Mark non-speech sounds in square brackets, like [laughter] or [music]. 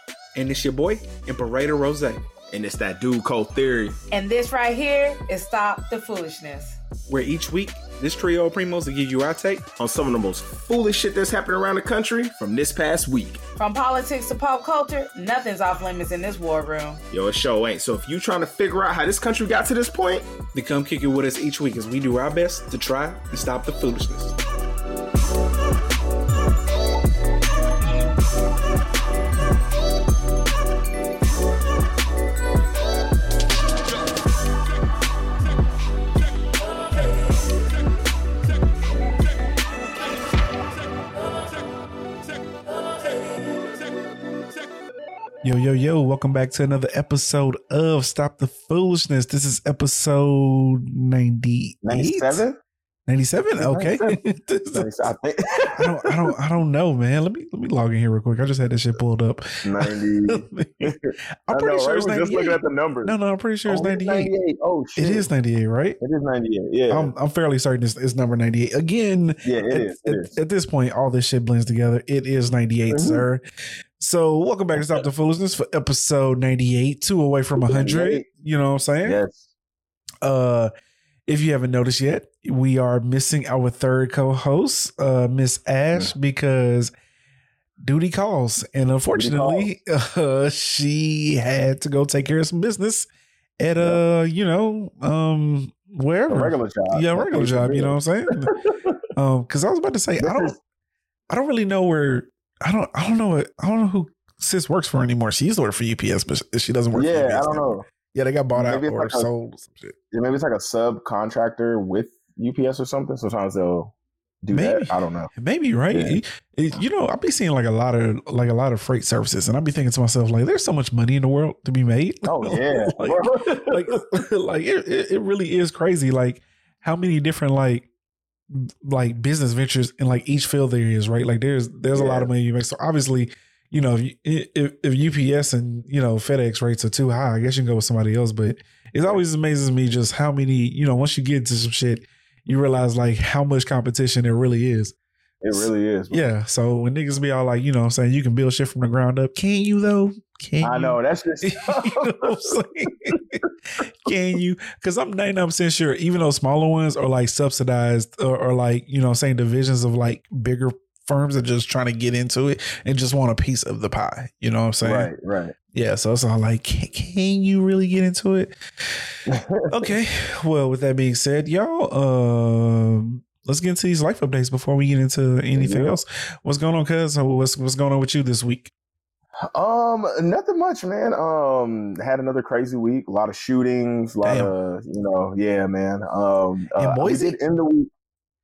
And it's your boy, Imperator Rose. And it's that dude called Theory. And this right here is Stop the Foolishness. Where each week, this trio of primos will give you our take on some of the most foolish shit that's happening around the country from this past week. From politics to pop culture, nothing's off limits in this war room. Yo, it show ain't. So if you trying to figure out how this country got to this point, then come kick it with us each week as we do our best to try and stop the foolishness. Yo, yo, yo, welcome back to another episode of Stop the Foolishness. This is episode 98. 97? 97? Okay. [laughs] I, don't I don't I don't know, man. Let me let me log in here real quick. I just had this shit pulled up. 90. [laughs] [laughs] I'm pretty know, sure right? it's 98. Just looking at the numbers. No, no, I'm pretty sure it's 98. 98. Oh shit. It is 98, right? It is 98. Yeah. I'm, I'm fairly certain it's, it's number 98. Again, yeah, it at, is, it at, is. at, this point, all this shit blends together. It is 98, mm-hmm. sir. So, welcome back to Stop the Foolishness for episode 98, two away from 100. You know what I'm saying? Yes. Uh, if you haven't noticed yet, we are missing our third co-host, uh, Miss Ash, because duty calls, and unfortunately, calls. [laughs] Uh, she had to go take care of some business at uh, you know, um, wherever a regular job. Yeah, regular job. You know what I'm saying? [laughs] um, because I was about to say, I don't, I don't really know where I don't I don't know I don't know who Sis works for anymore. She used to work for UPS, but she doesn't work. Yeah, for I don't know. Yeah, they got bought maybe out or like sold. A, some shit. Yeah, maybe it's like a subcontractor with UPS or something. Sometimes they'll do maybe. that. I don't know. Maybe right. Yeah. It, you know, I'll be seeing like a lot of like a lot of freight services, and I'll be thinking to myself like, "There's so much money in the world to be made." [laughs] Oh yeah, like like, [laughs] like it, it really is crazy. Like how many different like like business ventures in like each field there is, right? Like there's there's yeah. a lot of money you make. So obviously, you know, if, if, if UPS and you know FedEx rates are too high, I guess you can go with somebody else. But it always amazes me just how many, you know, once you get into some shit, you realize like how much competition there really is. It really is. Yeah. So when niggas be all like, you know, I'm saying you can build shit from the ground up, can you though? Can I you? know that's just [laughs] you know [laughs] Can you? Because I'm 99 percent sure, even though smaller ones are like subsidized or, or like you know, saying divisions of like bigger firms are just trying to get into it and just want a piece of the pie. You know what I'm saying? Right. Right. Yeah. So it's all like, can, can you really get into it? [laughs] okay. Well, with that being said, y'all, um, let's get into these life updates before we get into anything yeah. else. What's going on, cuz? What's what's going on with you this week? Um, nothing much, man. Um, had another crazy week. A lot of shootings. A lot Damn. of you know, yeah, man. Um, in uh, Boise in the week.